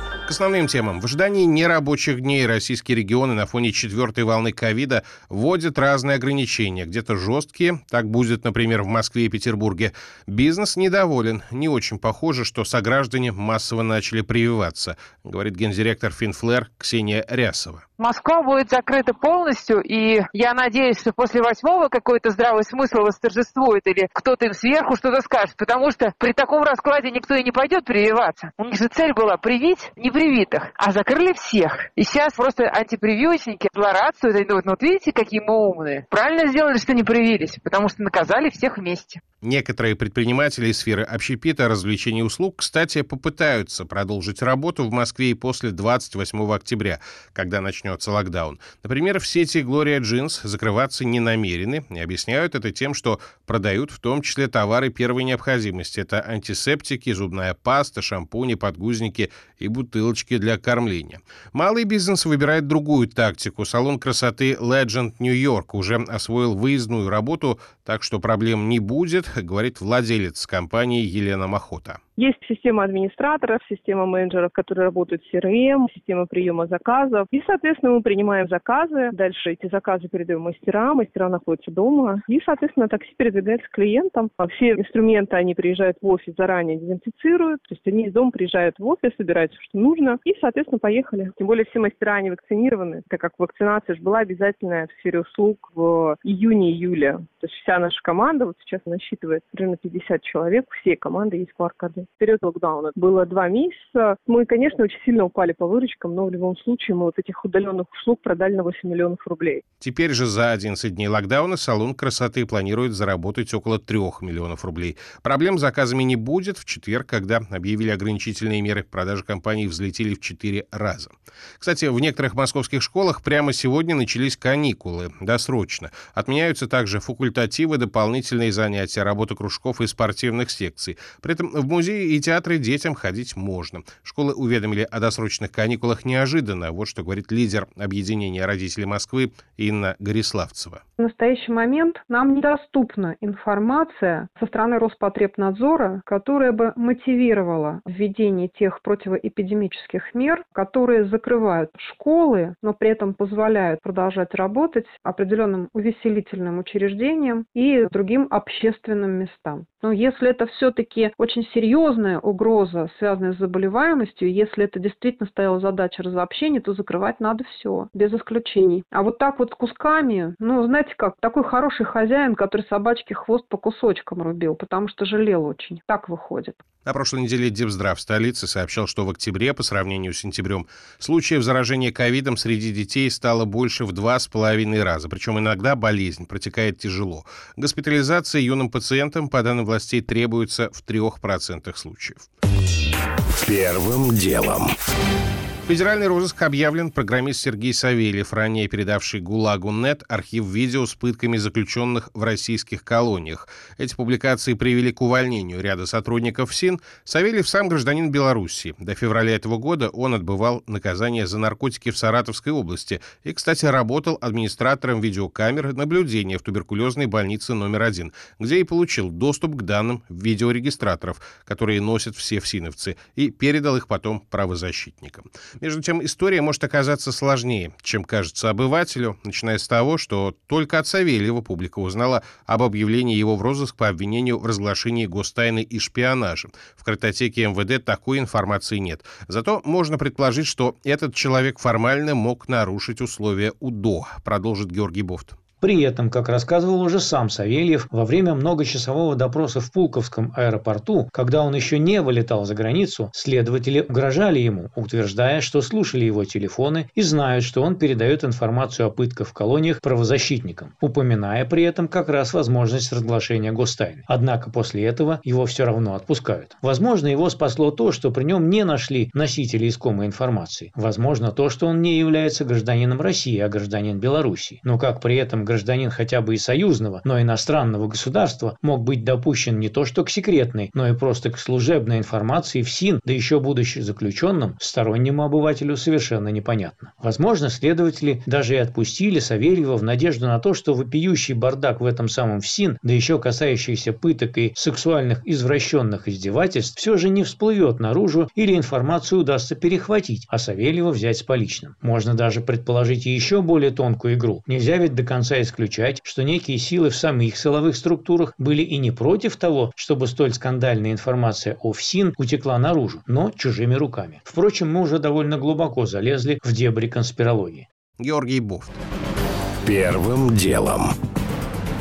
К основным темам. В ожидании нерабочих дней российские регионы на фоне четвертой волны ковида вводят разные ограничения. Где-то жесткие, так будет, например, в Москве и Петербурге. Бизнес недоволен. Не очень похоже, что сограждане массово начали прививаться, говорит гендиректор Финфлер Ксения Рясова. Москва будет закрыта полностью, и я надеюсь, что после восьмого какой-то здравый смысл восторжествует, или кто-то им сверху что-то скажет, потому что при таком раскладе никто и не пойдет прививаться. У них же цель была привить непривитых, а закрыли всех. И сейчас просто антипрививочники злорадствуют и думают, ну вот видите, какие мы умные. Правильно сделали, что не привились, потому что наказали всех вместе. Некоторые предприниматели из сферы общепита, развлечений и услуг, кстати, попытаются продолжить работу в Москве и после 28 октября, когда начнется локдаун. Например, в сети Gloria Jeans закрываться не намерены и объясняют это тем, что продают в том числе товары первой необходимости. Это антисептики, зубная паста, шампуни, подгузники и бутылочки для кормления. Малый бизнес выбирает другую тактику. Салон красоты Legend New York уже освоил выездную работу, так что проблем не будет, говорит владелец компании Елена Махота. Есть система администраторов, система менеджеров, которые работают в CRM, система приема заказов. И, соответственно, мы принимаем заказы. Дальше эти заказы передаем мастерам. Мастера находятся дома. И, соответственно, такси передвигается клиентам. Все инструменты, они приезжают в офис, заранее дезинфицируют. То есть они из дома приезжают в офис, собирают все, что нужно. И, соответственно, поехали. Тем более все мастера, они вакцинированы, так как вакцинация же была обязательная в сфере услуг в июне-июле. То есть вся наша команда, вот сейчас насчитывает примерно 50 человек, все команды есть QR-коды период локдауна было два месяца. Мы, конечно, очень сильно упали по выручкам, но в любом случае мы вот этих удаленных услуг продали на 8 миллионов рублей. Теперь же за 11 дней локдауна салон красоты планирует заработать около 3 миллионов рублей. Проблем с заказами не будет. В четверг, когда объявили ограничительные меры, продажи компании взлетели в 4 раза. Кстати, в некоторых московских школах прямо сегодня начались каникулы, досрочно. Отменяются также факультативы, дополнительные занятия, работа кружков и спортивных секций. При этом в музее и театры детям ходить можно. Школы уведомили о досрочных каникулах неожиданно. Вот что говорит лидер объединения родителей Москвы Инна Гориславцева. В настоящий момент нам недоступна информация со стороны Роспотребнадзора, которая бы мотивировала введение тех противоэпидемических мер, которые закрывают школы, но при этом позволяют продолжать работать определенным увеселительным учреждениям и другим общественным местам. Но если это все-таки очень серьезная угроза, связанная с заболеваемостью, если это действительно стояла задача разобщения, то закрывать надо все, без исключений. А вот так вот кусками, ну, знаете как, такой хороший хозяин, который собачке хвост по кусочкам рубил, потому что жалел очень. Так выходит. На прошлой неделе Депздрав столицы сообщал, что в октябре, по сравнению с сентябрем, случаев заражения ковидом среди детей стало больше в два с половиной раза. Причем иногда болезнь протекает тяжело. Госпитализация юным пациентам, по данным властей, требуется в трех процентах случаев. Первым делом. Федеральный розыск объявлен программист Сергей Савельев, ранее передавший ГУЛАГу НЕТ архив видео с пытками заключенных в российских колониях. Эти публикации привели к увольнению ряда сотрудников СИН. Савельев сам гражданин Беларуси. До февраля этого года он отбывал наказание за наркотики в Саратовской области и, кстати, работал администратором видеокамер наблюдения в туберкулезной больнице номер один, где и получил доступ к данным видеорегистраторов, которые носят все всиновцы, и передал их потом правозащитникам. Между тем, история может оказаться сложнее, чем кажется обывателю, начиная с того, что только от Савельева публика узнала об объявлении его в розыск по обвинению в разглашении гостайны и шпионаже. В картотеке МВД такой информации нет. Зато можно предположить, что этот человек формально мог нарушить условия УДО, продолжит Георгий Бофт. При этом, как рассказывал уже сам Савельев, во время многочасового допроса в Пулковском аэропорту, когда он еще не вылетал за границу, следователи угрожали ему, утверждая, что слушали его телефоны и знают, что он передает информацию о пытках в колониях правозащитникам, упоминая при этом как раз возможность разглашения гостайны. Однако после этого его все равно отпускают. Возможно, его спасло то, что при нем не нашли носители искомой информации. Возможно, то, что он не является гражданином России, а гражданин Беларуси. Но как при этом гражданин хотя бы и союзного, но иностранного государства мог быть допущен не то что к секретной, но и просто к служебной информации в СИН, да еще будучи заключенным, стороннему обывателю совершенно непонятно. Возможно, следователи даже и отпустили Савельева в надежду на то, что вопиющий бардак в этом самом ФСИН, да еще касающийся пыток и сексуальных извращенных издевательств, все же не всплывет наружу или информацию удастся перехватить, а Савельева взять с поличным. Можно даже предположить еще более тонкую игру. Нельзя ведь до конца исключать, что некие силы в самих силовых структурах были и не против того, чтобы столь скандальная информация о ФСИН утекла наружу, но чужими руками. Впрочем, мы уже довольно глубоко залезли в дебри конспирологии. Георгий Буфт. Первым делом.